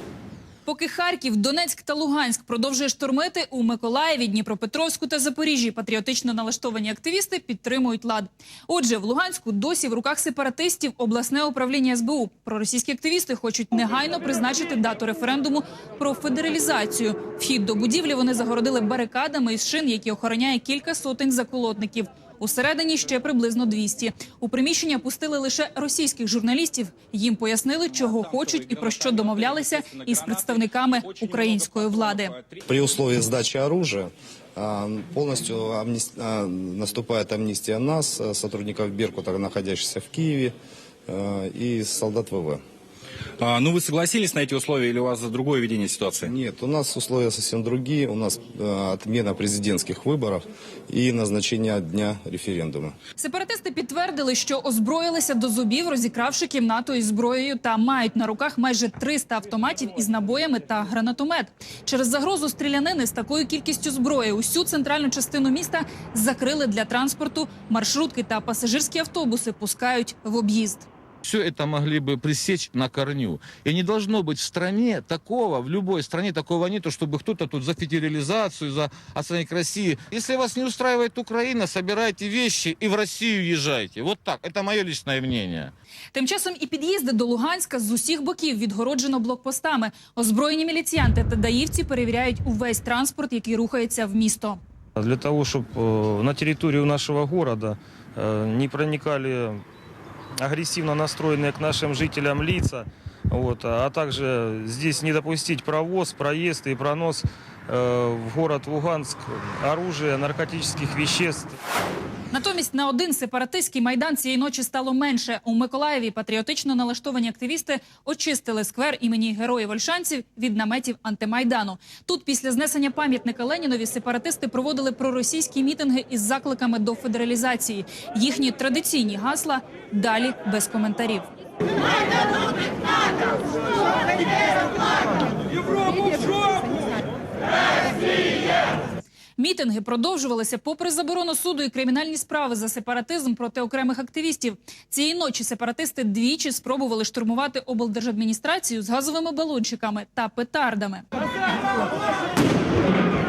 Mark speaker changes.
Speaker 1: Поки Харків, Донецьк та Луганськ продовжує штурмити, у Миколаєві, Дніпропетровську та Запоріжжі патріотично налаштовані активісти підтримують лад. Отже, в Луганську досі в руках сепаратистів обласне управління СБУ. Проросійські активісти хочуть негайно призначити дату референдуму про федералізацію. Вхід до будівлі вони загородили барикадами із шин, які охороняє кілька сотень заколотників. Усередині ще приблизно 200. У приміщення пустили лише російських журналістів. Їм пояснили, чого хочуть і про що домовлялися із представниками української влади.
Speaker 2: При условии здачі оружия повністю полностью наступає амністія нас, сотрудников Беркута, находящихся в Киеве, і солдат ВВ.
Speaker 3: А, ну, вы согласились на эти условия или у вас другое видение ситуации?
Speaker 2: Нет, у нас условия совсем другие. У нас э, отмена президентских выборов и назначение дня референдума.
Speaker 1: Сепаратисти підтвердили, що озброїлися до зубів, розікравши кімнату із зброєю, та мають на руках майже 300 автоматів із набоями та гранатомет. Через загрозу стрілянини з такою кількістю зброї усю центральну частину міста закрили для транспорту. Маршрутки та пасажирські автобуси пускають в об'їзд.
Speaker 4: Все это могли бы пресечь на корню. И не должно быть в стране такого, в любой стране такого нету, чтобы кто-то тут за федерализацию, за оценок России. Если вас не устраивает Украина, собирайте вещи и в Россию езжайте. Вот так. Это мое личное мнение.
Speaker 1: Тим часом і під'їзди до Луганська з усіх боків відгороджено блокпостами. Озброєні міліціянти та даївці перевіряють увесь транспорт, який рухається в місто.
Speaker 5: Для того, щоб е, на територію нашого міста е, не проникали агрессивно настроенные к нашим жителям лица, вот, а также здесь не допустить провоз, проезд и пронос э, в город Луганск оружия, наркотических веществ.
Speaker 1: Натомість на один сепаратистський майдан цієї ночі стало менше. У Миколаєві патріотично налаштовані активісти очистили сквер імені героїв Ольшанців від наметів антимайдану. Тут після знесення пам'ятника Ленінові сепаратисти проводили проросійські мітинги із закликами до федералізації. Їхні традиційні гасла далі без коментарів. Мітинги продовжувалися попри заборону суду і кримінальні справи за сепаратизм проти окремих активістів. Цієї ночі сепаратисти двічі спробували штурмувати облдержадміністрацію з газовими балончиками та петардами.